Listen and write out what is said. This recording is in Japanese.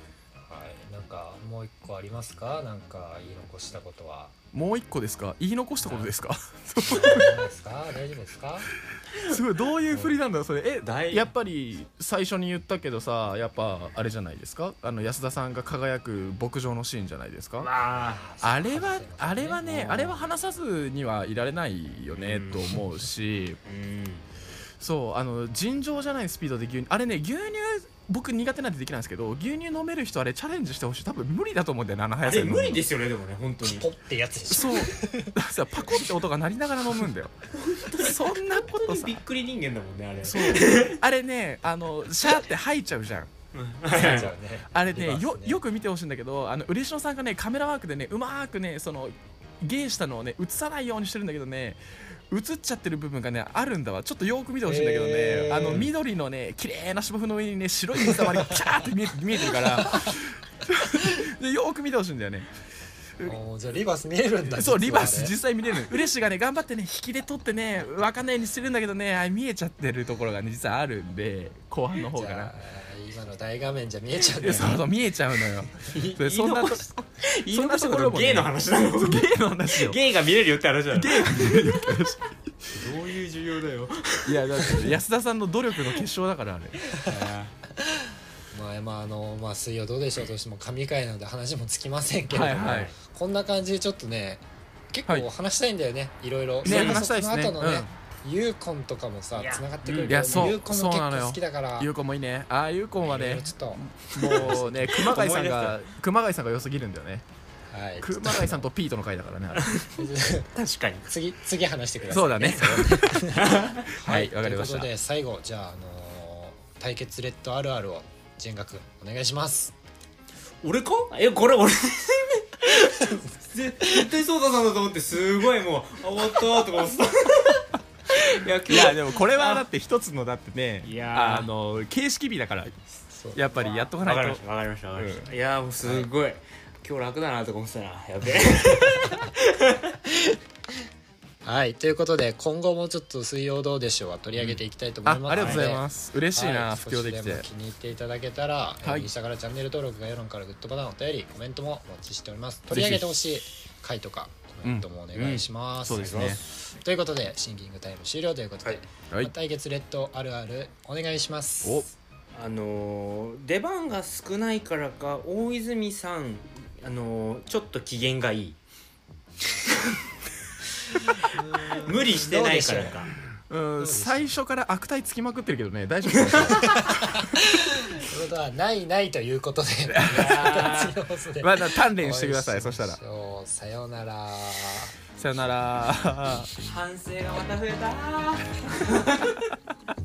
はいなんかもう一個ありますかなんか言い残したこと はもう一個ですか言い残したことですかないですか大丈夫ですか すごいどういう振りなんだろうそれ大えやっぱり最初に言ったけどさやっぱあれじゃないですかあの安田さんが輝く牧場のシーンじゃないですかわああれはあれはうねんあれは話さずにはいられないよねうんと思うしうんそうあの尋常じゃないスピードで牛乳あれね牛乳僕苦手なんでできないんですけど牛乳飲める人あれチャレンジしてほしい多分無理だと思うんだよ7あ早されに飲む無理ですよねでもね本当にポッてやつでしょそうだからさパコって音が鳴りながら飲むん だよそんなこ本当とにさびっくり人間だもんねあれそうあれねあのシャーって吐いちゃうじゃんそうじゃねあれねよよくく見てほしいんだけどあの嬉野さんがねカメラワークでねうまーくねそのゲーしたのをね映さないようにしてるんだけどね映っちゃってる部分がねあるんだわちょっとよく見てほしいんだけどね、へーあの緑のね綺麗な芝生の上にね白い水たまりがピャーって見え見えてるから でよく見てほしいんだよねじゃあリバース見えるんだそうリバース実実際見れる嬉しがね頑張ってね引きで取ってね分かんないようにしてるんだけどねあ見えちゃってるところがね実はあるんで後半の方はねかじゃなあ今の大画面じゃ見えちゃうんだいやよそうそう見えちゃうのよそれそんなと言いそん残なしたとこころろももゲねイの話なのゲイの話よゲイが見れるよって話だろどゲイ ういう需要だよいやだって安田さんの努力の結晶だからあれまあまああのまあ水曜どうでしょうとしても神回なので話もつきませんけれどはも、いはいこんな感じでちょっとね結はい構話したいんだよね、い、ろいろねそれこそ話したいですねこの後のねうん、ユーコンとかもさいやつながってくるいやけどそうユーコンもそう結なのよ構好きだからゆうこもいいねああゆうこんはいろいねろちょっともうね熊谷さん思が熊谷さんが良すぎるんだよねはい熊谷さんとピートの回だからねあれ確かに次次話してくださいそうだねは はいいわかりましというこたとで最後じゃあ、あのー対決レッドあるあるをジェンガ君お願いします俺かえこれ俺絶 絶対ソータさんだと思ってすごいもうあ終わったーとか思ってたいや今いやでもこれはだって一つのだってねいやーあの形式日だからそうやっぱりやっとかないとわかりましたわかりました、いやーもうすごい、今日楽だなとか思ってたなやべえはいということで今後もちょっと「水曜どうでしょう」は取り上げていきたいと思あいあますりのでがとうございます嬉しいはない布教でき少しても気に入っていただけたら、えーはい右下からチャンネル登録が世論からグッドボタンお便りコメントもお待ちしております取り上げてほしい回とかコメントもお願いします、そうですねということでシンキングタイム終了ということで、はいはいまた来月レッドあるあるお願いしますお あのー出番が少ないからか大泉さんあのーちょっと機嫌がいい 無理してないからかうん最初から悪態つきまくってるけどね大丈夫 かということはないないという ことで次の放送でなまだ鍛錬してくださいそしたらそうさようならさよなら反省がまた増えたー